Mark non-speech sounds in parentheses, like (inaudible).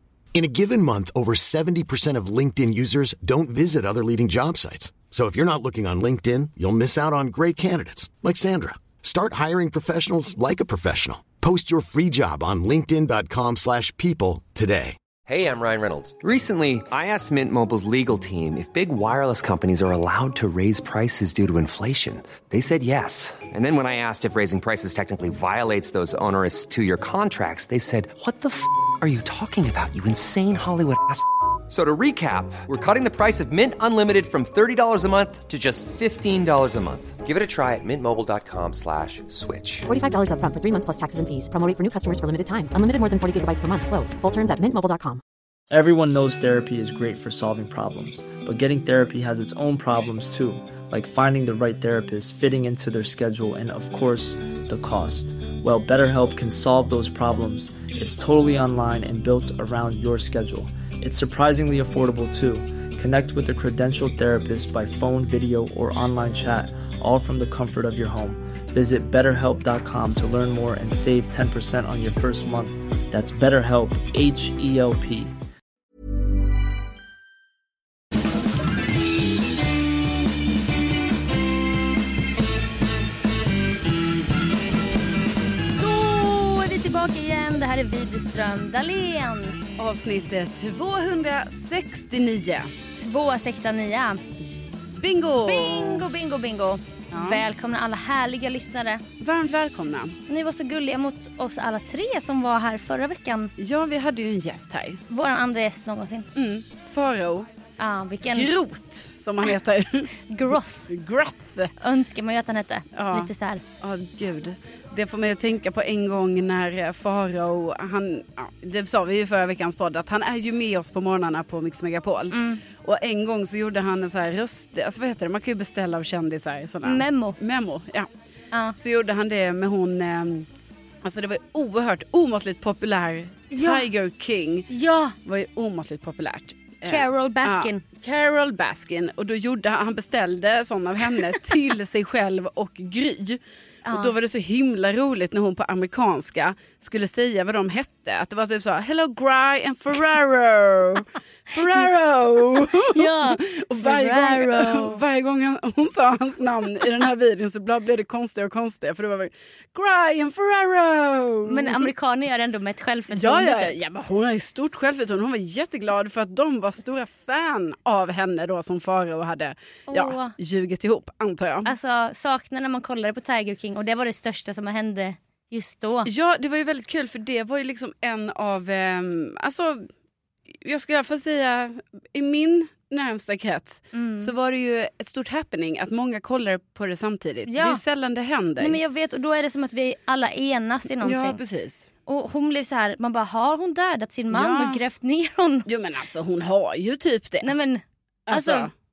In a given month, over 70% of LinkedIn users don't visit other leading job sites. So if you're not looking on LinkedIn, you'll miss out on great candidates like Sandra. Start hiring professionals like a professional. Post your free job on linkedin.com/people slash people today. Hey, I'm Ryan Reynolds. Recently, I asked Mint Mobile's legal team if big wireless companies are allowed to raise prices due to inflation. They said yes. And then when I asked if raising prices technically violates those onerous two year contracts, they said, What the f are you talking about, you insane Hollywood ass? f- So to recap, we're cutting the price of Mint Unlimited from $30 a month to just $15 a month. Give it a try at mintmobile.com slash switch. $45 up front for three months plus taxes and fees. Promote for new customers for limited time. Unlimited more than 40 gigabytes per month. Slows. Full terms at mintmobile.com. Everyone knows therapy is great for solving problems, but getting therapy has its own problems too, like finding the right therapist, fitting into their schedule, and of course, the cost. Well, BetterHelp can solve those problems. It's totally online and built around your schedule. It's surprisingly affordable too. Connect with a credentialed therapist by phone, video, or online chat, all from the comfort of your home. Visit betterhelp.com to learn more and save 10% on your first month. That's BetterHelp, H E L P. Då är vi tillbaka igen. Det här är Widerström Dahlén. Avsnittet 269. 269. Bingo! Bingo, bingo, bingo. Välkomna alla härliga lyssnare. Varmt välkomna. Ni var så gulliga mot oss alla tre som var här förra veckan. Ja, vi hade ju en gäst här. Vår andra gäst någonsin. Mm. Farao Ah, vilken Groth, som han heter. groth Groth. önskar man ju att han hette. Ja. Lite så här. Ja, gud. Det får mig att tänka på en gång när eh, Farao, han, ja, det sa vi ju i förra veckans podd, att han är ju med oss på morgnarna på Mix Megapol. Mm. Och en gång så gjorde han en så här röst, alltså vad heter det, man kan ju beställa av kändisar. Sådana. Memo. Memo, ja. Ja. Så gjorde han det med hon, eh, alltså det var ju oerhört omåttligt populär, Ja. Tiger King Ja, var ju omåttligt populärt. Eh, Carol Baskin. Ja, Carol Baskin. Och då gjorde han, han beställde sån av (laughs) henne till sig själv och Gry. Och då var det så himla roligt när hon på amerikanska skulle säga vad de hette. Att det var typ så här, hello Gry (laughs) and Ferraro. Ferraro. Ja, (laughs) och varje Ferraro. gång, (laughs) varje gång han- hon sa hans namn i den här videon så bara blev det konstigare och konstigare. För det var väl Gry and Ferraro. Men amerikaner gör det ändå med ett Ja, självförtroende. ja, ja. typ. ja men hon har ju stort självförtroende. Hon var jätteglad för att de var stora fan av henne då som Farao hade Åh. ja, ljugit ihop, antar jag. Alltså saknar när man kollade på Tiger King och det var det största som hände just då. Ja, det var ju väldigt kul för det var ju liksom en av, ehm, alltså jag skulle i alla fall säga i min närmsta krets Mm. så var det ju ett stort happening att många kollar på det samtidigt. Ja. Det är sällan det händer. Nej, men jag vet och då är det som att vi alla enas i ja, någonting. precis. och hon blev så här, man bara har hon dödat sin man Ja. och grävt ner honom? Jo men alltså hon har ju typ det. Nej men alltså, Alltså.